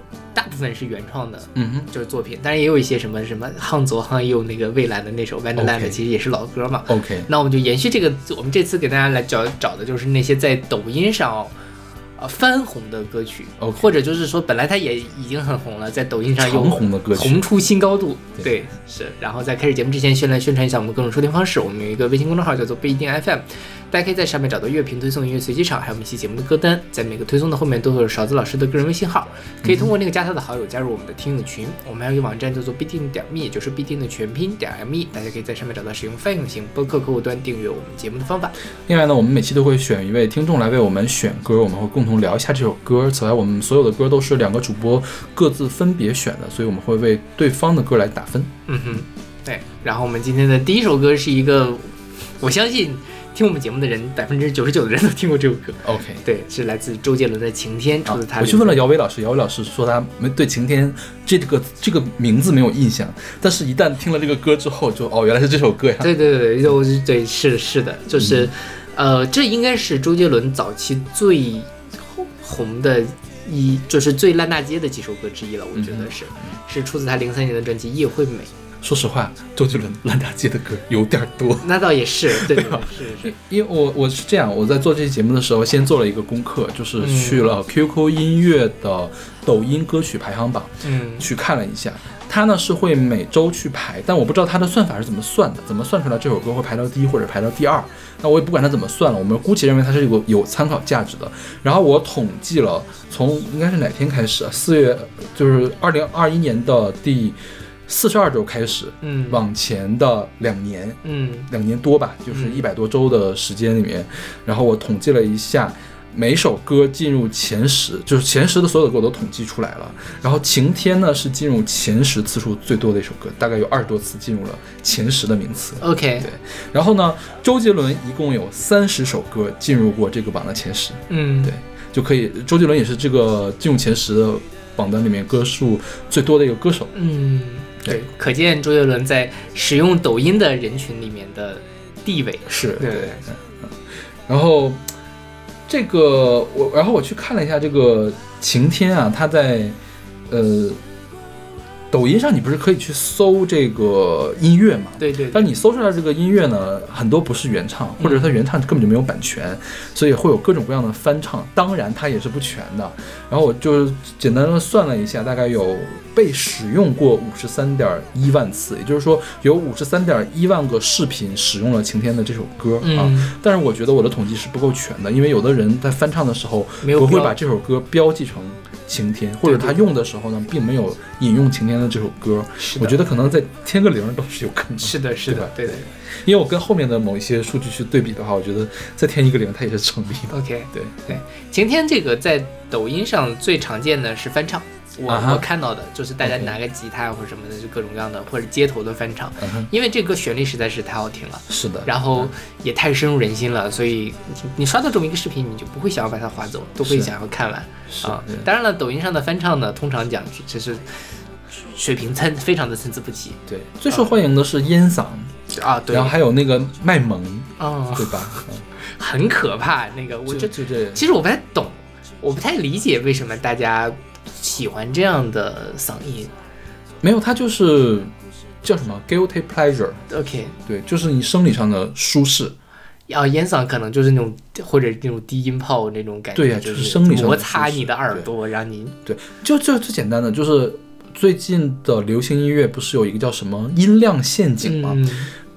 大部分是原创的，嗯哼就是作品，当然也有一些什么什么向左向右那个蔚蓝的那首《Wonderland》， OK 其实也是老歌嘛。 ，OK，那我们就延续这个，我们这次给大家来找找的就是那些在抖音上。呃，翻红的歌曲 OK 或者就是说，本来它也已经很红了，在抖音上又长红的歌曲红出新高度。对对，是。然后在开始节目之前，先来宣传一下我们各种收听方式。我们有一个微信公众号叫做不一定 FM，大家可以在上面找到乐评推送、音乐随机场，还有我们一期节目的歌单。在每个推送的后面都会有勺子老师的个人微信号，可以通过那个加他的好友加入我们的听友群。我们还有一个网站叫做必定点 me，就是必定的全拼点 me，大家可以在上面找到使用泛用型播客客户端订阅我们节目的方法。另外呢，我们每期都会选一位听众来为我们选歌，我们会共同聊一下这首歌。此外，我们所有的歌都是两个主播各自分别选的，所以我们会为对方的歌来打分。嗯哼，对。然后我们今天的第一首歌是一个，我相信听我们节目的人百分之九十九的人都听过这首歌。 OK，对，是来自周杰伦的《晴天》，出自他、我啊去问了，姚伟老师，姚伟老师说他没对晴天这个这个名字没有印象，但是一旦听了这个歌之后就，哦，原来是这首歌呀。对对对，就对是是的，就是，呃，这应该是周杰伦早期最红的一，就是最烂大街的几首歌之一了，我觉得是，是出自他零三年的专辑《叶惠美》，说实话，周杰伦烂大街的歌有点儿多。那倒也是，对对对，是是是，因为我我是这样，我在做这期节目的时候，先做了一个功课，就是嗯去了 QQ 音乐的抖音歌曲排行榜嗯去看了一下。它呢是会每周去排，但我不知道它的算法是怎么算的，怎么算出来这首歌会排到第一或者排到第二。那我也不管它怎么算了，我们姑且认为它是有有参考价值的。然后我统计了从应该是哪天开始啊？四月就是二零二一年的第四十二周开始，嗯往前的两年，嗯两年多吧，就是嗯一百多周的时间里面，然后我统计了一下，每首歌进入前十，就是前十的所有的歌我都统计出来了。然后《晴天呢》是进入前十次数最多的一首歌，大概有二十多次进入了前十的名次。 ，OK，对然后呢，周杰伦一共有三十首歌进入过这个榜的前十，嗯对就可以，周杰伦也是这个进入前十的榜单里面歌数最多的一个歌手。嗯，对对，可见周杰伦在使用抖音的人群里面的地位，是对对嗯嗯然后这个我，然后我去看了一下这个晴天啊，他在呃抖音上你不是可以去搜这个音乐嘛？对对对，但你搜出来这个音乐呢，很多不是原唱，或者它原唱根本就没有版权，所以会有各种各样的翻唱。当然，它也是不全的。然后我就简单的算了一下，大概有被使用过五十三点一万次，也就是说有五十三点一万个视频使用了《晴天》的这首歌、啊。嗯，但是我觉得我的统计是不够全的，因为有的人在翻唱的时候没有不会标把这首歌标记成《晴天》，或者对对他用的时候呢，并没有引用《晴天》的这首歌。是的，我觉得可能再添个零儿都是有可能的。是的，是的，对 对吧对因为我跟后面的某一些数据去对比的话，我觉得再添一个零，它也是成立的。 ，OK。对，晴天这个在抖音上最常见的是翻唱，我、啊哈我看到的就是大家 OK 拿个吉他或者什么的，就各种各样的，或者街头的翻唱，嗯哼，因为这个旋律实在是太好听了，是的。然后也太深入人心了，所以你你刷到这么一个视频，你就不会想要把它划走，都会是想要看完是啊对。当然了，抖音上的翻唱呢，通常讲就是水平参非常的参差不齐对，最受欢迎的是烟嗓，啊，对然后，还有那个卖萌，哦，对吧？嗯很可怕那 个，我就这就这，其实我不太懂，我不太理解为什么大家喜欢这样的嗓音。没有，它就是叫什么 guilty pleasure， OK，对，就是你生理上的舒适，啊，烟嗓可能就是那种或者那种低音炮那种感觉，对呀就就是生理上的摩擦舒适你的耳朵，让你就就最简单的就是。最近的流行音乐不是有一个叫什么音量陷阱吗？嗯，